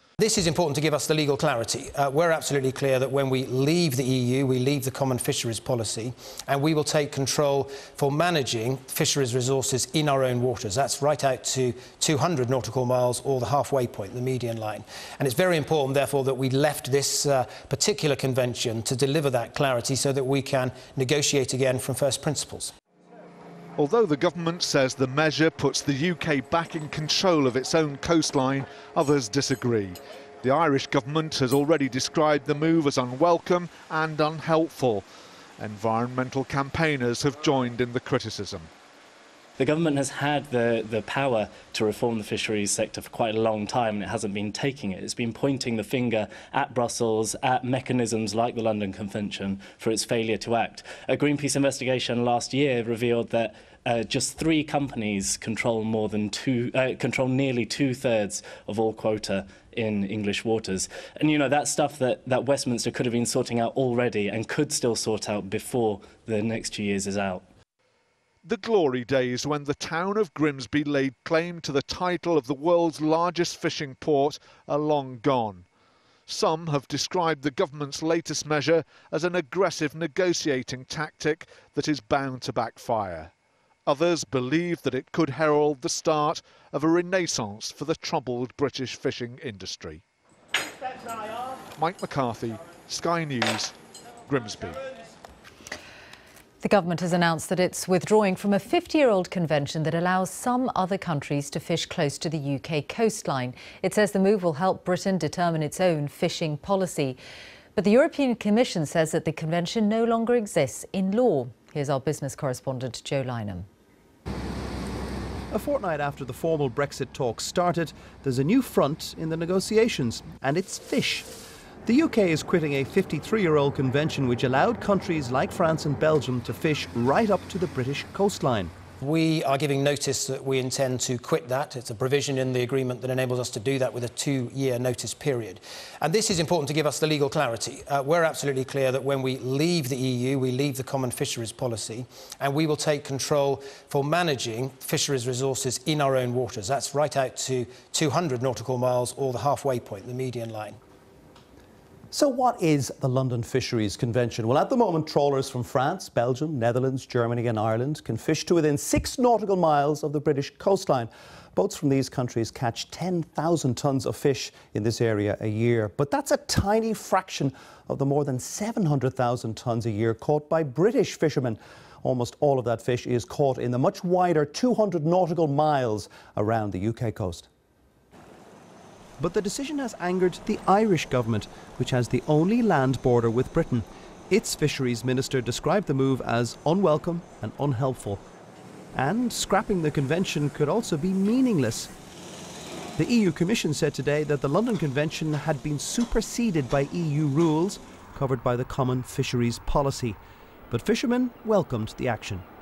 This is important to give us the legal clarity. Uh, we're absolutely clear that when we leave the EU, we leave the common fisheries policy, and we will take control for managing fisheries resources in our own waters. That's right out to 200 nautical miles or the halfway point, the median line. And it's very important, therefore, that we left this uh, particular convention to deliver that clarity so that we can negotiate again from first principles. Although the government says the measure puts the UK back in control of its own coastline, others disagree. The Irish government has already described the move as unwelcome and unhelpful. Environmental campaigners have joined in the criticism. The government has had the, the power to reform the fisheries sector for quite a long time and it hasn't been taking it. It's been pointing the finger at Brussels, at mechanisms like the London Convention for its failure to act. A Greenpeace investigation last year revealed that uh, just three companies control more than two, uh, control nearly two thirds of all quota in English waters. And you know, that's stuff that, that Westminster could have been sorting out already and could still sort out before the next two years is out. The glory days when the town of Grimsby laid claim to the title of the world's largest fishing port are long gone. Some have described the government's latest measure as an aggressive negotiating tactic that is bound to backfire. Others believe that it could herald the start of a renaissance for the troubled British fishing industry. Mike McCarthy, Sky News, Grimsby. The government has announced that it's withdrawing from a 50-year-old convention that allows some other countries to fish close to the UK coastline. It says the move will help Britain determine its own fishing policy. But the European Commission says that the convention no longer exists in law. Here's our business correspondent, Joe Lynam. A fortnight after the formal Brexit talks started, there's a new front in the negotiations, and it's fish. The UK is quitting a 53 year old convention which allowed countries like France and Belgium to fish right up to the British coastline. We are giving notice that we intend to quit that. It's a provision in the agreement that enables us to do that with a two-year notice period. And this is important to give us the legal clarity. Uh, we're absolutely clear that when we leave the EU, we leave the common fisheries policy, and we will take control for managing fisheries resources in our own waters. That's right out to 200 nautical miles or the halfway point, the median line. So what is the London Fisheries Convention? Well, at the moment, trawlers from France, Belgium, Netherlands, Germany and Ireland can fish to within six nautical miles of the British coastline. Boats from these countries catch 10,000 tonnes of fish in this area a year, but that's a tiny fraction of the more than 700,000 tonnes a year caught by British fishermen. Almost all of that fish is caught in the much wider 200 nautical miles around the UK coast. But the decision has angered the Irish government, which has the only land border with Britain. Its fisheries minister described the move as unwelcome and unhelpful. And scrapping the convention could also be meaningless. The EU Commission said today that the London Convention had been superseded by EU rules covered by the Common Fisheries Policy. But fishermen welcomed the action.